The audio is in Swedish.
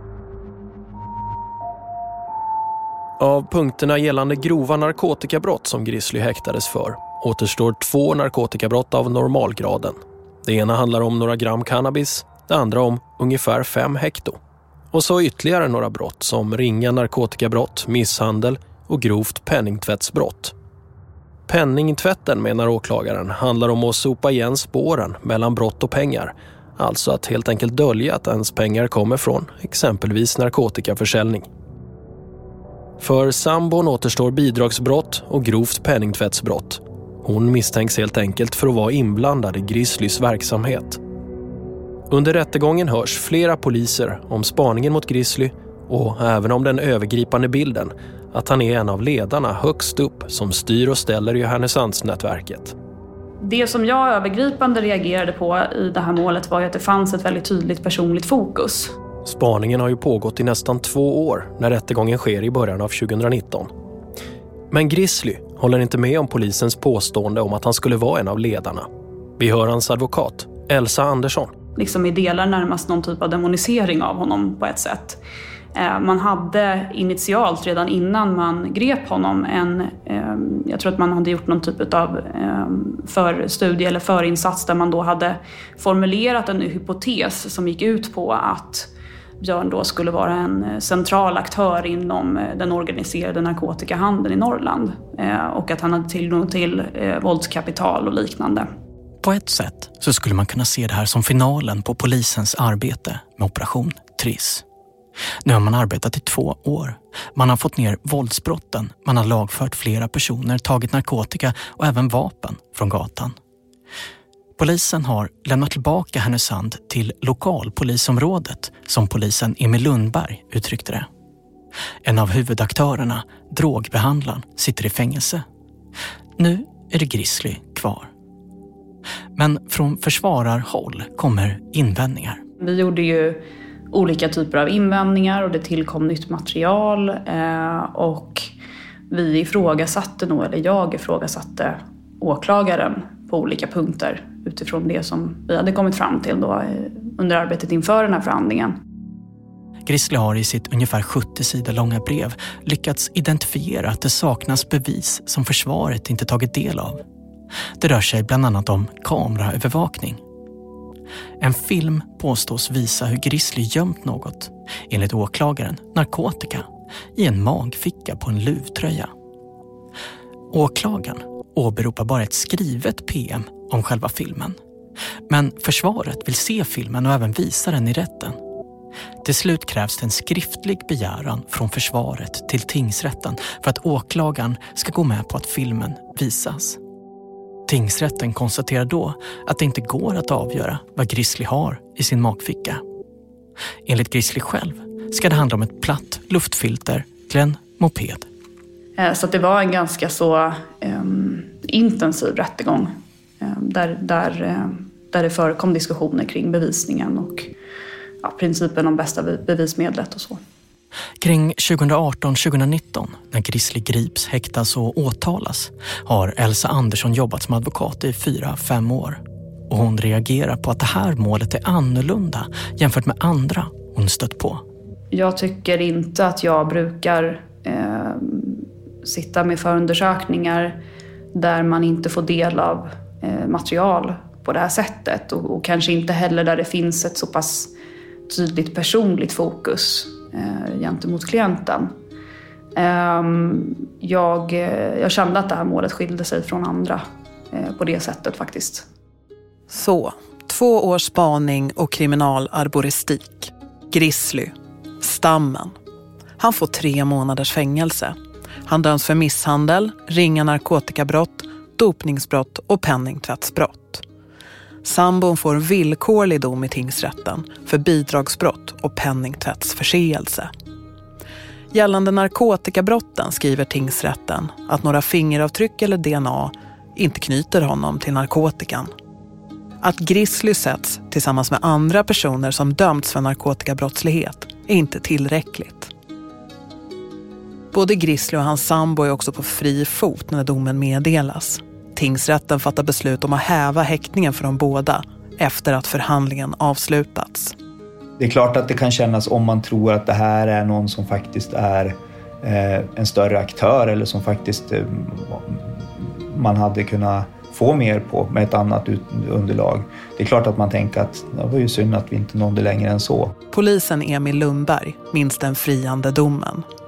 Av punkterna gällande grova narkotikabrott som Grizzly häktades för återstår två narkotikabrott av normalgraden. Det ena handlar om några gram cannabis, det andra om ungefär fem hekto. Och så ytterligare några brott som ringa narkotikabrott, misshandel och grovt penningtvättsbrott. Penningtvätten, menar åklagaren, handlar om att sopa igen spåren mellan brott och pengar. Alltså att helt enkelt dölja att ens pengar kommer från exempelvis narkotikaförsäljning. För sambon återstår bidragsbrott och grovt penningtvättsbrott. Hon misstänks helt enkelt för att vara inblandad i Grizzlys verksamhet. Under rättegången hörs flera poliser om spaningen mot Grizzly och även om den övergripande bilden att han är en av ledarna högst upp som styr och ställer i Härnösandsnätverket. Det som jag övergripande reagerade på i det här målet var att det fanns ett väldigt tydligt personligt fokus. Spaningen har ju pågått i nästan två år när rättegången sker i början av 2019. Men Grizzly håller inte med om polisens påstående om att han skulle vara en av ledarna. Vi hör hans advokat, Elsa Andersson. Liksom i delar närmast någon typ av demonisering av honom på ett sätt. Eh, man hade initialt, redan innan man grep honom, en, ehm, jag tror att man hade gjort någon typ av ehm, förstudie eller förinsats där man då hade formulerat en hypotes som gick ut på att Björn då skulle vara en eh, central aktör inom eh, den organiserade narkotikahandeln i Norrland och att han hade tillgång till våldskapital och liknande. På ett sätt så skulle man kunna se det här som finalen på polisens arbete med Operation Triss. Nu har man arbetat i två år. Man har fått ner våldsbrotten, man har lagfört flera personer, tagit narkotika och även vapen från gatan. Polisen har lämnat tillbaka Härnösand till lokalpolisområdet, som polisen Emil Lundberg uttryckte det. En av huvudaktörerna, drogbehandlaren, sitter i fängelse. Nu är det Grizzly kvar. Men från försvararhåll kommer invändningar. Vi gjorde ju olika typer av invändningar och det tillkom nytt material. Eh, och vi ifrågasatte nog, eller jag ifrågasatte åklagaren på olika punkter utifrån det som vi hade kommit fram till då eh, under arbetet inför den här förhandlingen. Grizzly har i sitt ungefär 70 sidor långa brev lyckats identifiera att det saknas bevis som försvaret inte tagit del av. Det rör sig bland annat om kameraövervakning en film påstås visa hur Grizzly gömt något, enligt åklagaren narkotika, i en magficka på en luvtröja. Åklagaren åberopar bara ett skrivet PM om själva filmen. Men försvaret vill se filmen och även visa den i rätten. Till slut krävs det en skriftlig begäran från försvaret till tingsrätten för att åklagaren ska gå med på att filmen visas. Tingsrätten konstaterar då att det inte går att avgöra vad Grizzly har i sin magficka. Enligt Grizzly själv ska det handla om ett platt luftfilter till en moped. Eh, så det var en ganska så um, intensiv rättegång um, där, där, um, där det förekom diskussioner kring bevisningen och ja, principen om bästa bevismedlet och så. Kring 2018-2019, när Grizzly grips, häktas och åtalas, har Elsa Andersson jobbat som advokat i fyra, fem år. Och hon reagerar på att det här målet är annorlunda jämfört med andra hon stött på. Jag tycker inte att jag brukar eh, sitta med förundersökningar där man inte får del av eh, material på det här sättet och, och kanske inte heller där det finns ett så pass tydligt personligt fokus eh, gentemot klienten. Ehm, jag, eh, jag kände att det här målet skilde sig från andra eh, på det sättet faktiskt. Så, två års spaning och kriminalarboristik. Grizzly. Stammen. Han får tre månaders fängelse. Han döms för misshandel, ringa narkotikabrott, dopningsbrott och penningtvättsbrott. Sambon får villkorlig dom i tingsrätten för bidragsbrott och penningtvättsförseelse. Gällande narkotikabrotten skriver tingsrätten att några fingeravtryck eller DNA inte knyter honom till narkotikan. Att Grizzly sätts tillsammans med andra personer som dömts för narkotikabrottslighet är inte tillräckligt. Både Grizzly och hans sambo är också på fri fot när domen meddelas. Tingsrätten fattar beslut om att häva häktningen för de båda efter att förhandlingen avslutats. Det är klart att det kan kännas om man tror att det här är någon som faktiskt är eh, en större aktör eller som faktiskt eh, man hade kunnat få mer på med ett annat underlag. Det är klart att man tänker att det var ju synd att vi inte nådde längre än så. Polisen Emil Lundberg minns den friande domen.